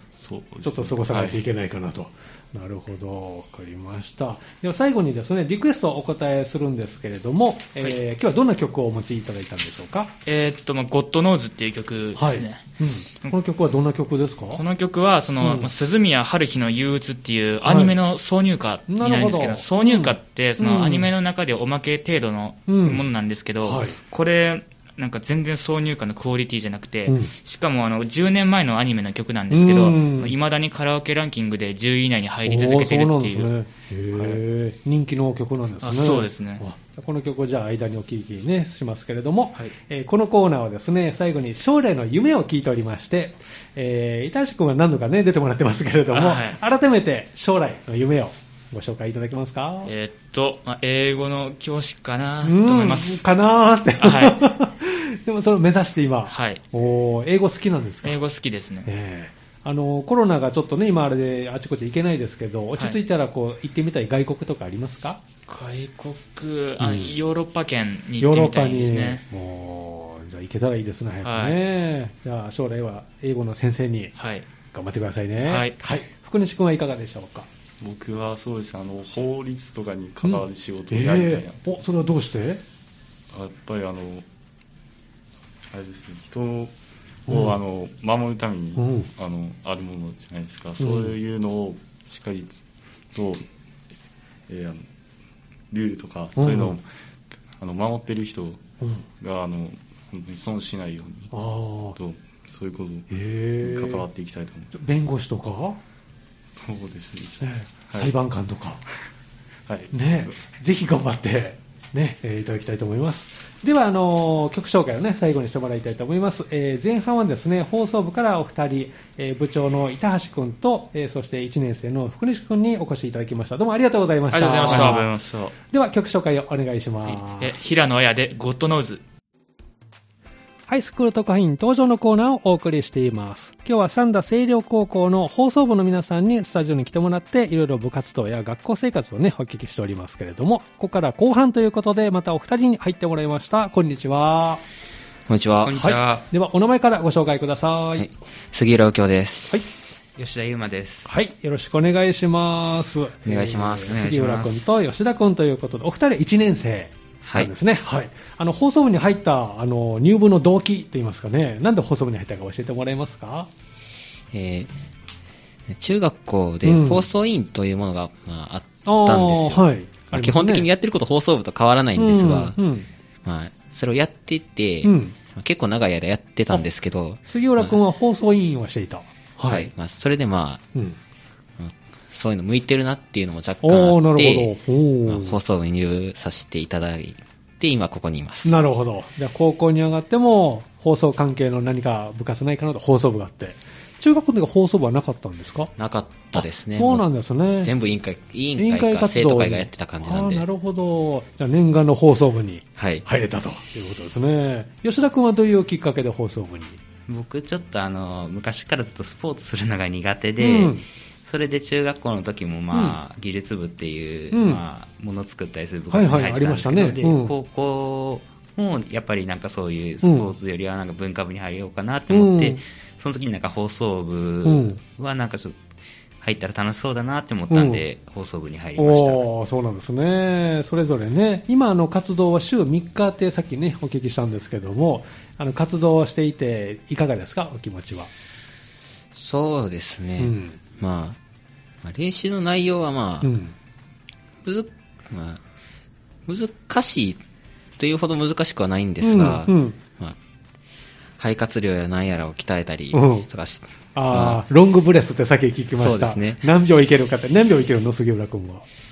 そうですねちょっと過ごさないといけないかなと、なるほどわかりましたでは最後にですねリクエストをお答えするんですけれども、えー今日はどんな曲をお持ちいただいたんでしょうかえーっと、まあ、ゴッドノーズっていう曲ではい、すね、うん、この曲はどんな曲ですかこの曲はその、うんまあ鈴宮春日の憂鬱っていうアニメの挿入歌になるんですけど,、なるほど挿入歌ってそうんのアニメの中でおまけ程度のうんものなんですけど、はいこれなんか全然挿入歌のクオリティじゃなくて、うんしかもあの10年前のアニメの曲なんですけどうんいま、未だにカラオケランキングで10位以内に入り続けてるっていおうーそうなんですねへー人気の曲なんですねあそうですねあこの曲をじゃあ間にお聴きねしますけれども、はいえーこのコーナーはですね最後に将来の夢を聞いておりまして、えー、板橋君は何度かね出てもらってますけれども、あは改めて将来の夢をご紹介いただけますかえーっと、まあ、英語の教師かなとうん思 います。かなーって。は でもそれを目指して今。はい。おー英語好きなんですか英語好きですね。ええあのコロナがちょっとね、今あれであちこち行けないですけど、落ち着いたらこう、行ってみたい外国とかありますか外国、あ、うんヨーロッパ圏に行ヨーってロッパみたいでに。すね。もう、じゃあ行けたらいいですね、早くね。じゃあ将来は英語の先生にはい。頑張ってくださいね。はい福西君はいかがでしょうか僕はそうですねあの法律とかに関わる仕事をやりたいえな、えお、それはどうしてやっぱりあのあれですね人を、うんあの守るために、うんあのあるものじゃないですか、そういうのをしっかりと、えーあのルールとかそういうのを、うんあの守ってる人うん。があの本当に損しないようにああ。とそういうことええに関わっていきたいと思弁護士とか、う、そうですねね、はい裁判官とか。はい、ね、ぜひ頑張って、ねえーいただきたいと思います。では、あのー曲紹介を、ね、最後にしてもらいたいと思います。えー前半はですね、放送部からお二人、えー部長の板橋君と、えーそして1年生の福西君にお越しいただきました。どうもありがとうございました。ありがとうございましたありがとうございましたでは、曲紹介をお願いしまはいえす。平野綾でゴッドノーズ。ハイスクール特派員登場のコーナーをお送りしています。今日は三田清涼高校の放送部の皆さんにスタジオに来てもらって、いろいろ部活動や学校生活をね、お聞きしておりますけれども、ここから後半ということで、またお二人に入ってもらいました。こんにちは。こんにちは。こんにちは。では、お名前からご紹介ください。はい。杉浦右京です。吉田優馬です。はい、よろしくお願いします。お願いします杉浦君と吉田君ということで、お二人は1年生なんですね。はい。あの、放送部に入った、あの、入部の動機といいますかね、なんで放送部に入ったか教えてもらえますかえー中学校でうん放送委員というものが、まあ、ああったんですよ。ーはい。まあ基本的にややってること放送部と変わらないんですが、うんうんまあ、それをやっていて、うんまあ結構長い間やってたんですけど、杉浦君は放送委員をしていた。はい、はい。まあ、それでまあ、うんそういうの向いてるなっていうのも若干おーあっなるて、ほどおーまあ放送部に入させていただいて、今ここにいます。なるほど。じゃあ、高校に上がっても、放送関係の何か部活ないかなと放送部があって。中学校の時は放送部はなかったんですかなかったですね。そうなんもですね。う全部委員会、委員会か生徒会がやってた感じなんあでーな。るほど。じゃあ、念願の放送部にはい。入れたということですね。吉田君はどういうきっかけで放送部に僕ちょっとあの、昔からずっとスポーツするのが苦手で、うんそれで中学校の時もまあ、技術部っていう、うんまあ、もの作ったりする部活に入ってたんですけど、はいはいありましたねうんで、高校もやっぱりなんかそういうスポーツよりはなんか文化部に入れようかなって思って、うんその時になんか放送うん部はなんかちょっと入ったら楽しそうだなって思ったんで、放送部に入りました。おーそうなんですね、それぞれね、今、あの活動は週3日って、さっきね、お聞きしたんですけども、あの活動をしていて、いかがですか、お気持ちは。そうですね。うんまあ、まあ練習の内容はまあ、うん、むずまあ、難しいというほど難しくはないんですが、うんうんまあ、肺活量やなんやらを鍛えたりうんとかし、まあーロングブレスってさっき聞きました、そうですね何秒いけるかって、何秒いけるの、杉浦君は。